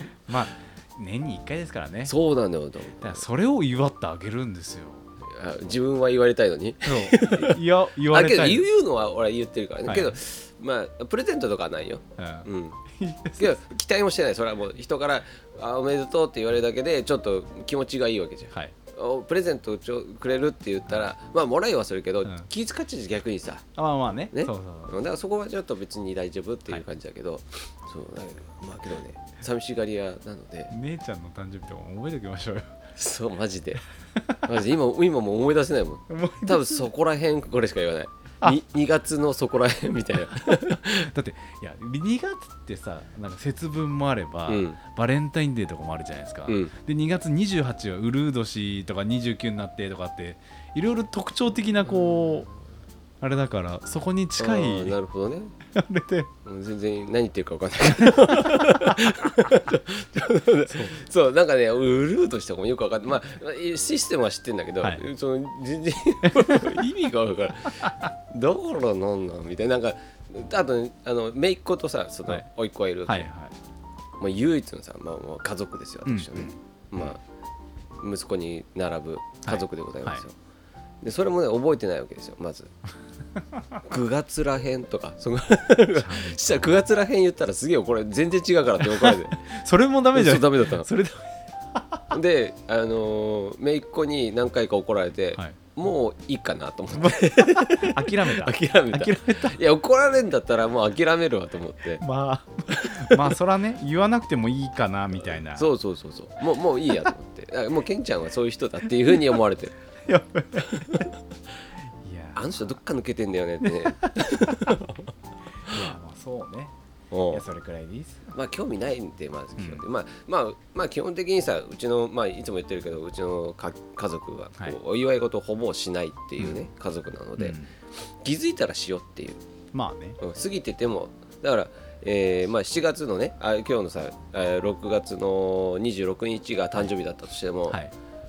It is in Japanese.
まあ年に1回ですからねそうなんだよとだからそれを祝ってあげるんですよあ自分は言われたいのにそういや言われたあいけど言うのは俺は言ってるからね、はいけどまあプレゼントとかはないようん うんけど期待もしてないそれはもう人から「あおめでとう」って言われるだけでちょっと気持ちがいいわけじゃんはいおプレゼントちょくれるって言ったらまあもらいはするけど、うん気遣っちゃうし逆にさあまあまあねねそうそうそうだからそこはちょっと別に大丈夫っていう感じだけど、そうだけどまあけどね寂しがり屋なの で姉ちゃんの誕生日とかも覚えておきましょうよ そうマジでマジで今今もう思い出せないもんもう多分そこら辺これしか言わないに 2, 月のそこら辺みたいなだっていや2月ってさなんか節分もあれば、うんバレンタインデーとかもあるじゃないですか、うんで2月28はウルー年とか29になってとかっていろいろ特徴的なこう、あれだからそこに近いあーなるほどね あれでもう全然何言ってるか分かんないそうなんかねうるうとしたかもよく分かんない、まあ、システムは知ってんだけど、はいその全然意味が分からんだからなんなんみたいななんかあとあの姪っ子とさそはのい甥っ子がいる、はいはいまあ、唯一のさ、まあ、もう家族ですよ私はね、まあ、息子に並ぶ家族でございますよ、でそれもね覚えてないわけですよまず 9月らへんとかそのしたら9月らへん言ったらすげえこれ全然違うからって怒られてそれも ダメじゃそうんダメだった それだのであのー、姪っ子に何回か怒られて、はいもういいかなと思って 諦めた諦めた諦めたいや怒られるんだったらもう諦めるわと思ってまあまあそらね言わなくてもいいかなみたいなそうそうそうそうもうもういいやと思ってあもうケンちゃんはそういう人だっていうふうに思われてるやばいいやあの人どっか抜けてんだよね ってねいやまあそうねおういやそれくらいでいいっすよまあ興味ないんで、まあ基本的うまあまあまあ、基本的にさうちの、まあ、いつも言ってるけどうちのか家族はこうはいお祝い事をほぼしないっていうね、家族なので、うん気づいたらしようっていう、まあねうん過ぎててもだから、えーまあ、7月のねあ今日のさあ6月の26日が誕生日だったとしても、はい